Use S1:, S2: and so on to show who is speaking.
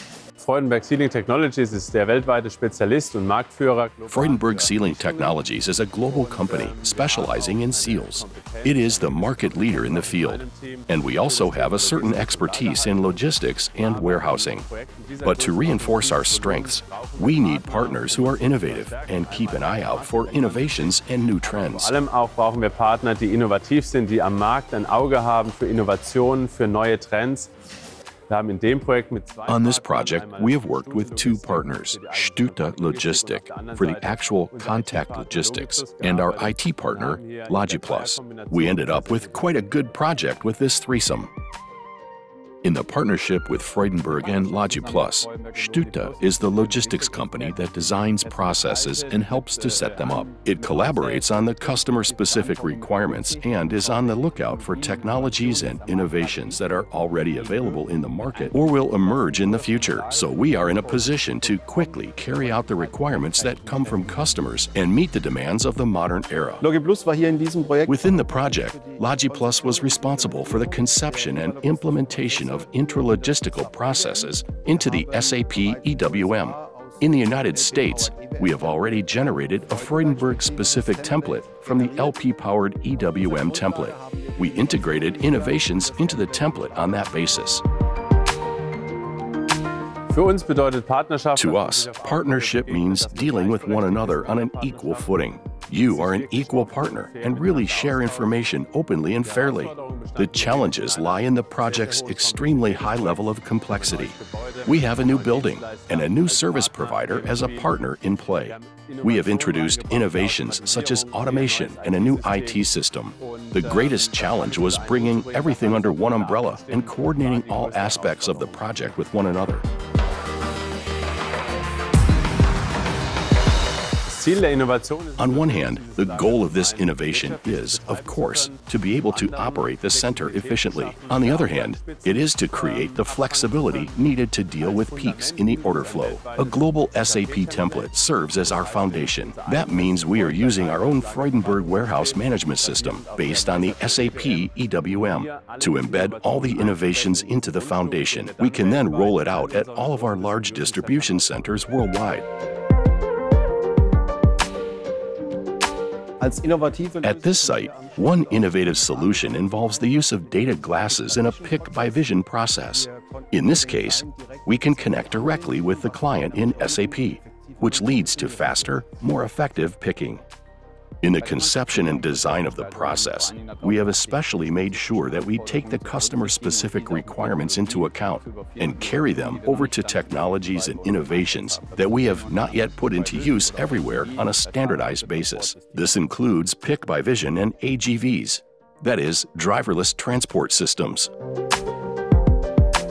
S1: Freudenberg Sealing Technologies ist der weltweite Spezialist und Marktführer.
S2: Freudenberg Sealing Technologies is a global company specializing in seals. It is the market leader in the field, and we also have a certain expertise in logistics and warehousing. But to reinforce our strengths, we need partners who are innovative and keep an eye out for innovations and new trends.
S1: Vor allem auch brauchen wir Partner, die innovativ sind, die am Markt ein Auge haben für Innovationen, für neue Trends. Wir haben in dem Projekt mit zwei
S2: On this project, we have worked with two partners, Stute Logistic for the actual contract logistics, and our IT partner, Logiplus. We ended up with quite a good project with this threesome. In the partnership with Freudenberg and Logiplus, Stute is the logistics company that designs processes and helps to set them up. It collaborates on the customer-specific requirements and is on the lookout for technologies and innovations that are already available in the market or will emerge in the future. So we are in a position to quickly carry out the requirements that come from customers and meet the demands of the modern era.
S3: Logiplus war hier in diesem Projekt
S2: Within the project, Logiplus was responsible for the conception and implementation of intralogistical processes into the SAP EWM. In the United States, we have already generated a Freudenberg specific template from the LP powered EWM template. We integrated innovations into the template on that basis.
S1: Für uns bedeutet Partnerschaft
S2: To us, partnership means dealing with one another on an equal footing. You are an equal partner and really share information openly and fairly. The challenges lie in the project's extremely high level of complexity. We have a new building and a new service provider as a partner in play. We have introduced innovations such as automation and a new IT system. The greatest challenge was bringing everything under one umbrella and coordinating all aspects of the project with one another. On one hand, the goal of this innovation is, of course, to be able to operate the center efficiently. On the other hand, it is to create the flexibility needed to deal with peaks in the order flow. A global SAP template serves as our foundation. That means we are using our own Freudenberg warehouse management system based on the SAP EWM to embed all the innovations into the foundation. We can then roll it out at all of our large distribution centers worldwide. At this site, one innovative solution involves the use of data glasses in a pick by vision process. In this case, we can connect directly with the client in SAP, which leads to faster, more effective picking. In the conception and design of the process, we have especially made sure that we take the customer specific requirements into account and carry them over to technologies and innovations that we have not yet put into use everywhere on a standardized basis. This includes Pick by Vision and AGVs, that is, driverless transport systems.